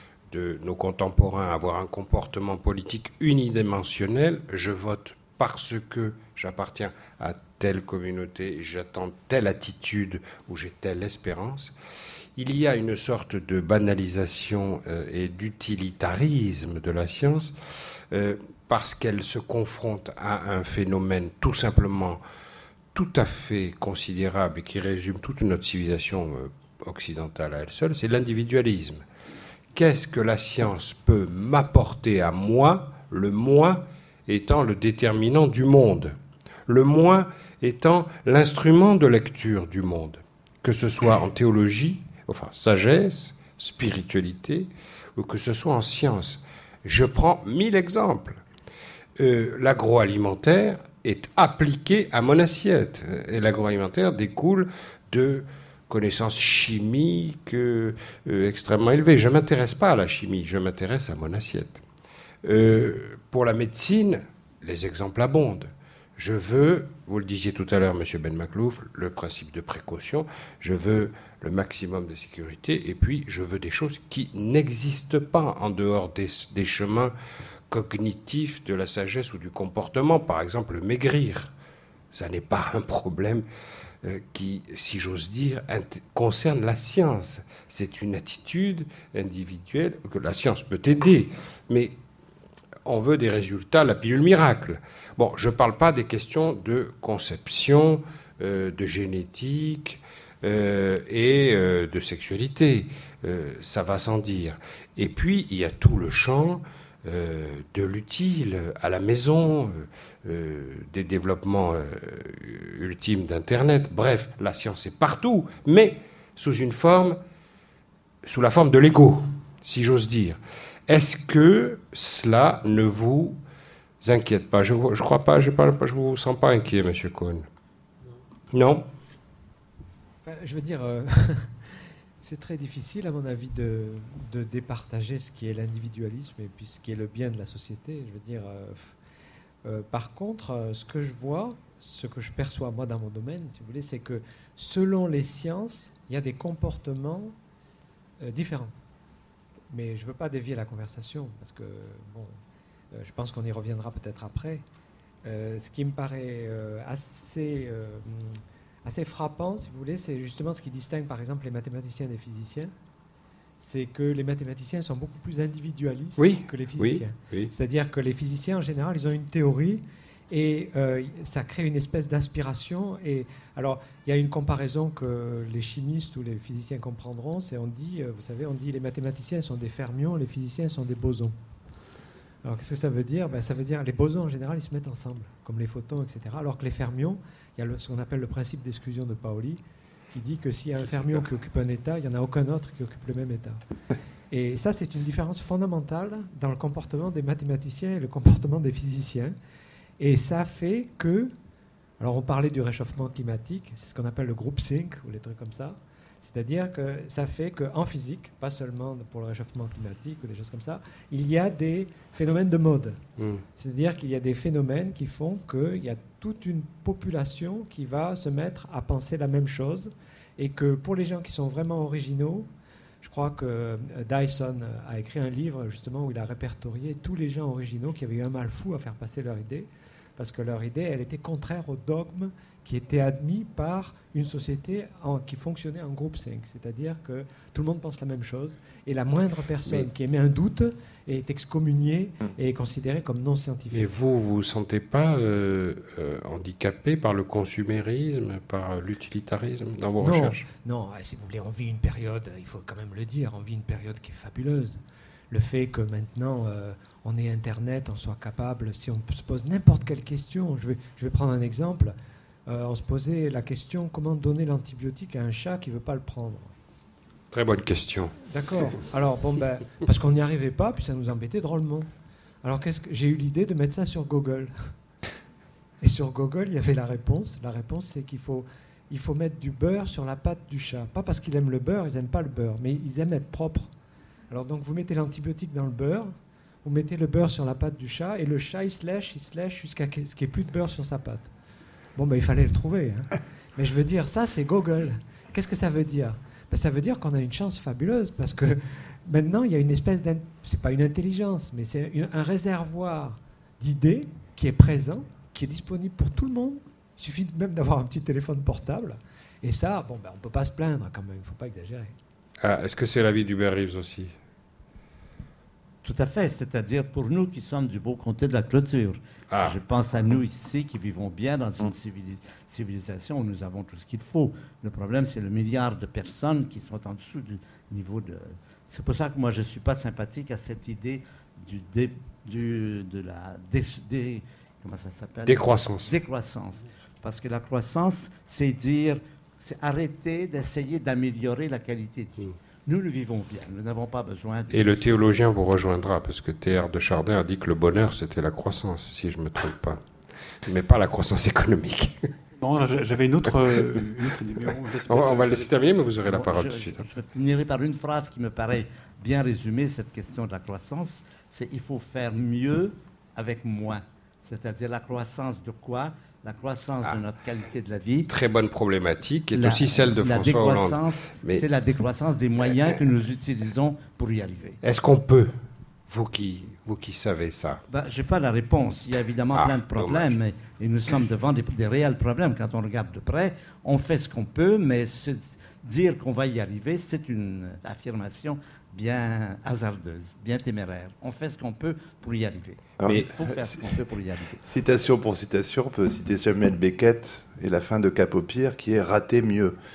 de nos contemporains à avoir un comportement politique unidimensionnel, je vote parce que j'appartiens à telle communauté, j'attends telle attitude ou j'ai telle espérance. Il y a une sorte de banalisation euh, et d'utilitarisme de la science euh, parce qu'elle se confronte à un phénomène tout simplement tout à fait considérable et qui résume toute notre civilisation euh, occidentale à elle seule, c'est l'individualisme qu'est-ce que la science peut m'apporter à moi, le moi étant le déterminant du monde, le moi étant l'instrument de lecture du monde, que ce soit en théologie, enfin sagesse, spiritualité, ou que ce soit en science? Je prends mille exemples. Euh, l'agroalimentaire est appliqué à mon assiette, et l'agroalimentaire découle de connaissances chimiques euh, extrêmement élevées. Je ne m'intéresse pas à la chimie, je m'intéresse à mon assiette. Euh, pour la médecine, les exemples abondent. Je veux, vous le disiez tout à l'heure, Monsieur Ben Maclouf, le principe de précaution, je veux le maximum de sécurité, et puis je veux des choses qui n'existent pas en dehors des, chemins cognitifs de la sagesse ou du comportement. Par exemple, maigrir, ça n'est pas un problème qui, si j'ose dire, concerne la science. C'est une attitude individuelle que la science peut aider, mais on veut des résultats, la pilule miracle. Bon, je ne parle pas des questions de conception, euh, de génétique euh, et de sexualité. ça va sans dire. Et puis, il y a tout le champ de l'utile à la maison, euh, des développements euh, ultimes d'Internet. Bref, la science est partout, mais sous une forme, sous la forme de l'ego, si j'ose dire. Est-ce que cela ne vous inquiète pas? Je ne crois pas, je ne vous sens pas inquiet, Monsieur Cohn. Non, Je veux dire, euh, c'est très difficile, à mon avis, de, départager ce qui est l'individualisme et puis ce qui est le bien de la société. Je veux dire, euh, par contre, euh, ce que je vois, ce que je perçois moi dans mon domaine, si vous voulez, c'est que selon les sciences, il y a des comportements euh, différents. Mais je ne veux pas dévier la conversation parce que bon, je pense qu'on y reviendra peut-être après. ce qui me paraît assez, assez frappant, si vous voulez, c'est justement ce qui distingue par exemple les mathématiciens des physiciens c'est que les mathématiciens sont beaucoup plus individualistes que les physiciens. C'est-à-dire que les physiciens, en général, ils ont une théorie et euh, ça crée une espèce d'aspiration. Et alors, il y a une comparaison que les chimistes ou les physiciens comprendront. C'est on dit, euh, vous savez, on dit les mathématiciens sont des fermions, les physiciens sont des bosons. Alors, qu'est-ce que ça veut dire? Ben, Ça veut dire les bosons, en général, ils se mettent ensemble, comme les photons, etc. Alors que les fermions, il y a ce qu'on appelle le principe d'exclusion de Pauli qui dit que s'il y a un fermion qui occupe un État, il n'y en a aucun autre qui occupe le même État. Et ça, c'est une différence fondamentale dans le comportement des mathématiciens et le comportement des physiciens. Et ça fait que, alors on parlait du réchauffement climatique, c'est ce qu'on appelle le groupe sync ou les trucs comme ça. C'est-à-dire que ça fait qu'en physique, pas seulement pour le réchauffement climatique ou des choses comme ça, il y a des phénomènes de mode. Hmm. C'est-à-dire qu'il y a des phénomènes qui font qu'il y a toute une population qui va se mettre à penser la même chose et que pour les gens qui sont vraiment originaux, je crois que euh, Dyson a écrit un livre justement où il a répertorié tous les gens originaux qui avaient eu un mal fou à faire passer leur idée parce que leur idée, elle était contraire au dogme qui était admis par une société qui fonctionnait en groupe 5. C'est-à-dire que tout le monde pense la même chose et la moindre personne qui émet un doute est excommuniée et est considérée comme non scientifique. Et vous, vous ne sentez pas euh, euh, handicapé par le consumérisme, par l'utilitarisme dans vos recherches? Non, si vous voulez, on vit une période, il faut quand même le dire, on vit une période qui est fabuleuse. Le fait que maintenant... Euh, on ait Internet, on soit capable, si on se pose n'importe quelle question, je vais, je vais prendre un exemple, euh, on se posait la question comment donner l'antibiotique à un chat qui ne veut pas le prendre? Très bonne question. D'accord. Alors, bon, ben, parce qu'on n'y arrivait pas, puis ça nous embêtait drôlement. Alors, qu'est-ce que j'ai eu l'idée de mettre ça sur Google. Et sur Google, il y avait la réponse. La réponse, c'est qu'il faut, il faut mettre du beurre sur la pâte du chat. Pas parce qu'il aime le beurre, ils n'aiment pas le beurre, mais ils aiment être propres. Alors, donc, vous mettez l'antibiotique dans le beurre, vous mettez le beurre sur la pâte du chat, et le chat, il se lèche, il se lèche jusqu'à ce qu'il n'y ait plus de beurre sur sa pâte. Bon, ben, il fallait le trouver. hein. Mais je veux dire, ça, c'est Google. Qu'est-ce que ça veut dire? Ben, Ça veut dire qu'on a une chance fabuleuse, parce que maintenant, il y a une espèce d'in- c'est pas une intelligence, mais c'est un réservoir d'idées qui est présent, qui est disponible pour tout le monde. Il suffit même d'avoir un petit téléphone portable. Et ça, bon, ben, on ne peut pas se plaindre quand même, il ne faut pas exagérer. Ah, Est-ce que c'est l'avis d'Hubert Reeves aussi? Tout à fait, c'est-à-dire pour nous qui sommes du beau comté de la clôture. Ah. Je pense à nous ici qui vivons bien dans une civili- civilisation où nous avons tout ce qu'il faut. Le problème, c'est le milliard de personnes qui sont en dessous du niveau de... C'est pour ça que moi, je ne suis pas sympathique à cette idée du dé- du, de la... dé- dé- comment ça s'appelle? Décroissance. Décroissance. Parce que la croissance, c'est dire, c'est arrêter d'essayer d'améliorer la qualité de vie. Nous, nous vivons bien. Nous n'avons pas besoin de... Et le théologien vous rejoindra, parce que Théard de Chardin a dit que le bonheur, c'était la croissance, si je ne me trompe pas. Mais pas la croissance économique. Non, j'a- j'avais une autre, une autre idée, mais on va, le laisser terminer, mais vous aurez la Bon, parole je, tout de suite. hein. je- je finirai par une phrase qui me paraît bien résumer cette question de la croissance. C'est il faut faire mieux avec moins. C'est-à-dire la croissance de quoi? La croissance Ah. de notre qualité de la vie. Très bonne problématique, qui est La- aussi celle de la François Hollande. C'est la décroissance des moyens que nous utilisons pour y arriver. Est-ce qu'on peut, vous qui, vous qui savez ça, Ben, je n'ai pas la réponse. Il y a évidemment Ah, plein de problèmes et, et nous sommes devant des, des réels problèmes quand on regarde de près. On fait ce qu'on peut, mais dire qu'on va y arriver, c'est une affirmation bien hasardeuse, bien téméraire. On fait ce qu'on peut pour y arriver. Alors, Mais il c'est- faut faire ce qu'on peut pour y arriver. Citation pour citation, on peut citer Samuel Beckett et la fin de Cap au pire qui est raté mieux.